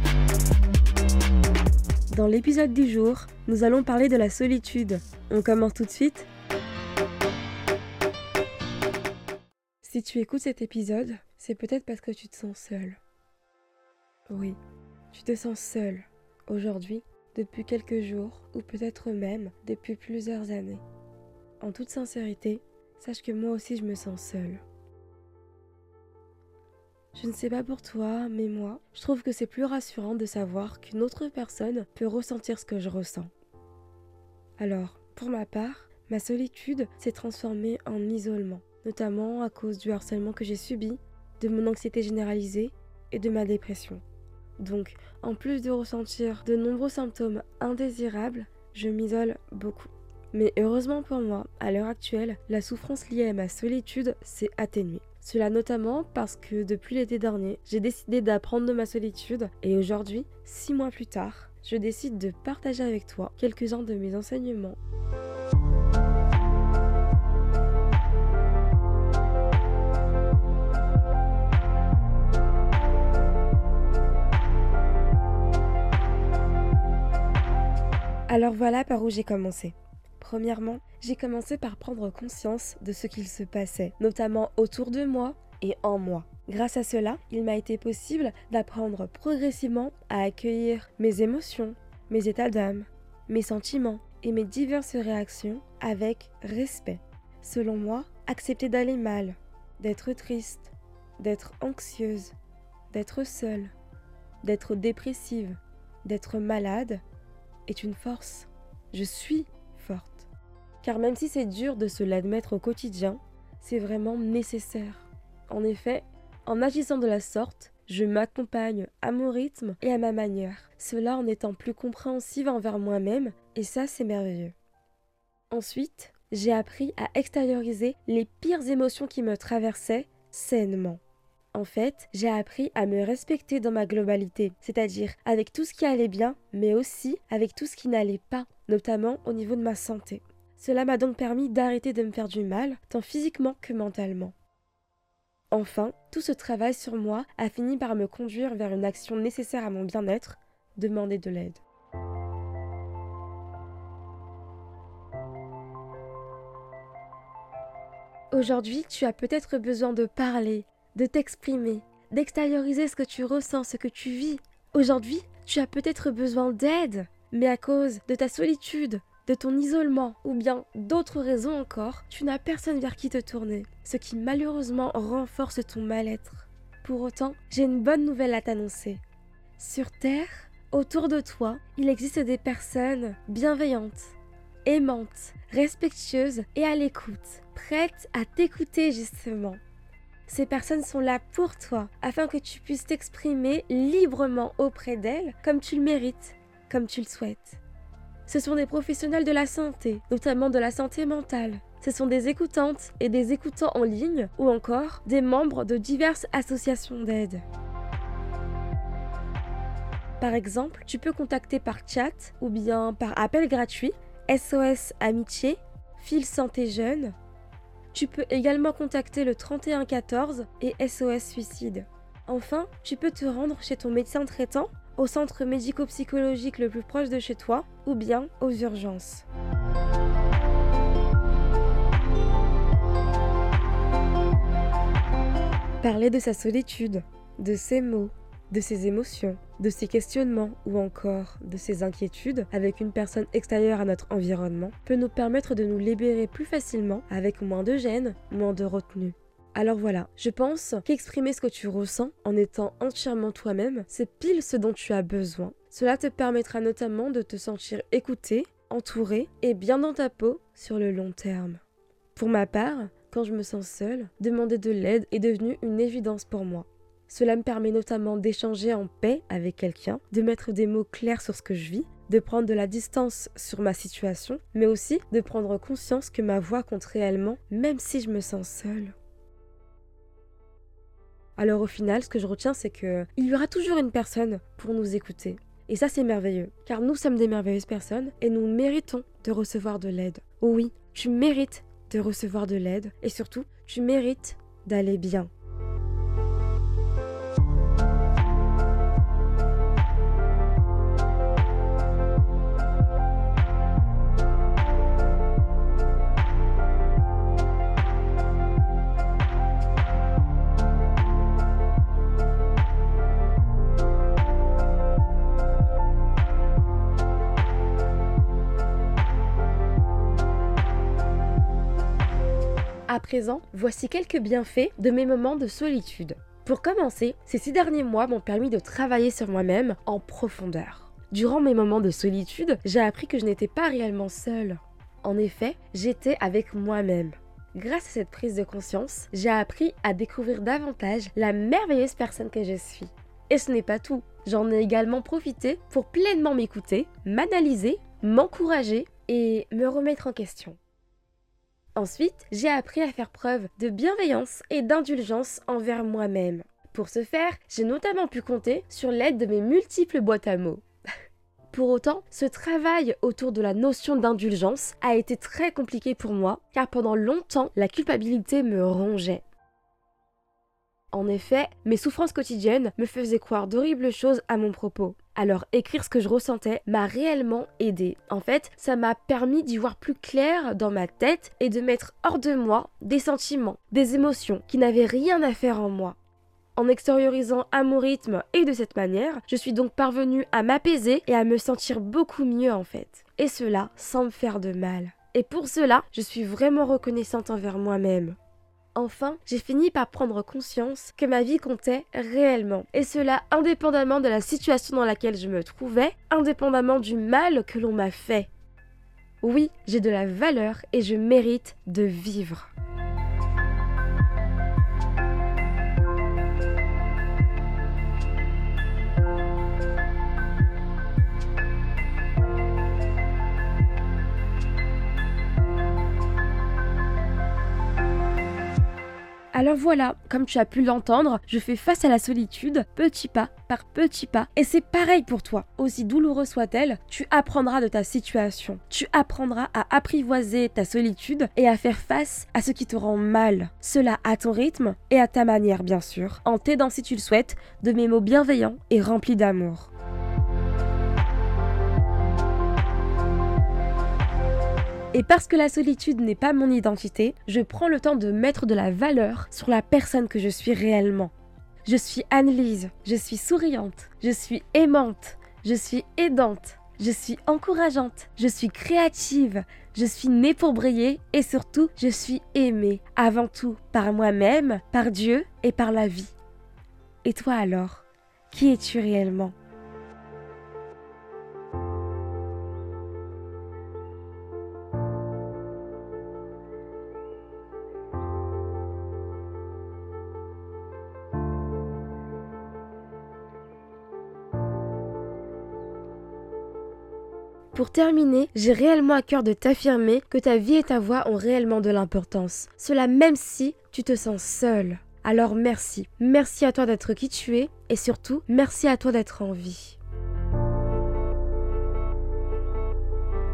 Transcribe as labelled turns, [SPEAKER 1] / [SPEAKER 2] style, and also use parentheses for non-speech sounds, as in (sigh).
[SPEAKER 1] Dans l'épisode du jour, nous allons parler de la solitude. On commence tout de suite Si tu écoutes cet épisode, c'est peut-être parce que tu te sens seul. Oui, tu te sens seul aujourd'hui, depuis quelques jours, ou peut-être même depuis plusieurs années. En toute sincérité, sache que moi aussi je me sens seule. Je ne sais pas pour toi, mais moi, je trouve que c'est plus rassurant de savoir qu'une autre personne peut ressentir ce que je ressens. Alors, pour ma part, ma solitude s'est transformée en isolement notamment à cause du harcèlement que j'ai subi, de mon anxiété généralisée et de ma dépression. Donc, en plus de ressentir de nombreux symptômes indésirables, je m'isole beaucoup. Mais heureusement pour moi, à l'heure actuelle, la souffrance liée à ma solitude s'est atténuée. Cela notamment parce que depuis l'été dernier, j'ai décidé d'apprendre de ma solitude et aujourd'hui, six mois plus tard, je décide de partager avec toi quelques-uns de mes enseignements. Alors voilà par où j'ai commencé. Premièrement, j'ai commencé par prendre conscience de ce qu'il se passait, notamment autour de moi et en moi. Grâce à cela, il m'a été possible d'apprendre progressivement à accueillir mes émotions, mes états d'âme, mes sentiments et mes diverses réactions avec respect. Selon moi, accepter d'aller mal, d'être triste, d'être anxieuse, d'être seule, d'être dépressive, d'être malade est une force. Je suis forte. Car même si c'est dur de se l'admettre au quotidien, c'est vraiment nécessaire. En effet, en agissant de la sorte, je m'accompagne à mon rythme et à ma manière, cela en étant plus compréhensive envers moi-même, et ça c'est merveilleux. Ensuite, j'ai appris à extérioriser les pires émotions qui me traversaient sainement. En fait, j'ai appris à me respecter dans ma globalité, c'est-à-dire avec tout ce qui allait bien, mais aussi avec tout ce qui n'allait pas, notamment au niveau de ma santé. Cela m'a donc permis d'arrêter de me faire du mal, tant physiquement que mentalement. Enfin, tout ce travail sur moi a fini par me conduire vers une action nécessaire à mon bien-être, demander de l'aide. Aujourd'hui, tu as peut-être besoin de parler, de t'exprimer, d'extérioriser ce que tu ressens, ce que tu vis. Aujourd'hui, tu as peut-être besoin d'aide, mais à cause de ta solitude, de ton isolement ou bien d'autres raisons encore, tu n'as personne vers qui te tourner, ce qui malheureusement renforce ton mal-être. Pour autant, j'ai une bonne nouvelle à t'annoncer. Sur Terre, autour de toi, il existe des personnes bienveillantes, aimantes, respectueuses et à l'écoute, prêtes à t'écouter justement. Ces personnes sont là pour toi, afin que tu puisses t'exprimer librement auprès d'elles comme tu le mérites, comme tu le souhaites. Ce sont des professionnels de la santé, notamment de la santé mentale. Ce sont des écoutantes et des écoutants en ligne ou encore des membres de diverses associations d'aide. Par exemple, tu peux contacter par chat ou bien par appel gratuit SOS Amitié, Fil Santé Jeune tu peux également contacter le 3114 et SOS Suicide. Enfin, tu peux te rendre chez ton médecin traitant, au centre médico-psychologique le plus proche de chez toi, ou bien aux urgences. Parler de sa solitude, de ses mots, de ses émotions, de ses questionnements ou encore de ses inquiétudes avec une personne extérieure à notre environnement peut nous permettre de nous libérer plus facilement avec moins de gêne, moins de retenue. Alors voilà, je pense qu'exprimer ce que tu ressens en étant entièrement toi-même, c'est pile ce dont tu as besoin. Cela te permettra notamment de te sentir écouté, entouré et bien dans ta peau sur le long terme. Pour ma part, quand je me sens seule, demander de l'aide est devenu une évidence pour moi. Cela me permet notamment d'échanger en paix avec quelqu'un, de mettre des mots clairs sur ce que je vis, de prendre de la distance sur ma situation, mais aussi de prendre conscience que ma voix compte réellement, même si je me sens seule. Alors au final, ce que je retiens, c'est que il y aura toujours une personne pour nous écouter. Et ça, c'est merveilleux, car nous sommes des merveilleuses personnes et nous méritons de recevoir de l'aide. Oui, tu mérites de recevoir de l'aide et surtout, tu mérites d'aller bien. Voici quelques bienfaits de mes moments de solitude. Pour commencer, ces six derniers mois m'ont permis de travailler sur moi-même en profondeur. Durant mes moments de solitude, j'ai appris que je n'étais pas réellement seule. En effet, j'étais avec moi-même. Grâce à cette prise de conscience, j'ai appris à découvrir davantage la merveilleuse personne que je suis. Et ce n'est pas tout. J'en ai également profité pour pleinement m'écouter, m'analyser, m'encourager et me remettre en question. Ensuite, j'ai appris à faire preuve de bienveillance et d'indulgence envers moi-même. Pour ce faire, j'ai notamment pu compter sur l'aide de mes multiples boîtes à mots. (laughs) Pour autant, ce travail autour de la notion d'indulgence a été très compliqué pour moi, car pendant longtemps, la culpabilité me rongeait. En effet, mes souffrances quotidiennes me faisaient croire d'horribles choses à mon propos. Alors écrire ce que je ressentais m'a réellement aidé. En fait, ça m'a permis d'y voir plus clair dans ma tête et de mettre hors de moi des sentiments, des émotions qui n'avaient rien à faire en moi. En extériorisant à mon rythme et de cette manière, je suis donc parvenue à m'apaiser et à me sentir beaucoup mieux en fait. Et cela sans me faire de mal. Et pour cela, je suis vraiment reconnaissante envers moi-même. Enfin, j'ai fini par prendre conscience que ma vie comptait réellement, et cela indépendamment de la situation dans laquelle je me trouvais, indépendamment du mal que l'on m'a fait. Oui, j'ai de la valeur et je mérite de vivre. Voilà, comme tu as pu l'entendre, je fais face à la solitude petit pas par petit pas. Et c'est pareil pour toi. Aussi douloureuse soit-elle, tu apprendras de ta situation. Tu apprendras à apprivoiser ta solitude et à faire face à ce qui te rend mal. Cela à ton rythme et à ta manière, bien sûr, en t'aidant si tu le souhaites de mes mots bienveillants et remplis d'amour. Et parce que la solitude n'est pas mon identité, je prends le temps de mettre de la valeur sur la personne que je suis réellement. Je suis Anne-Lise, je suis souriante, je suis aimante, je suis aidante, je suis encourageante, je suis créative, je suis née pour briller et surtout je suis aimée, avant tout par moi-même, par Dieu et par la vie. Et toi alors, qui es-tu réellement? Pour terminer, j'ai réellement à cœur de t'affirmer que ta vie et ta voix ont réellement de l'importance. Cela même si tu te sens seul. Alors merci. Merci à toi d'être qui tu es et surtout merci à toi d'être en vie.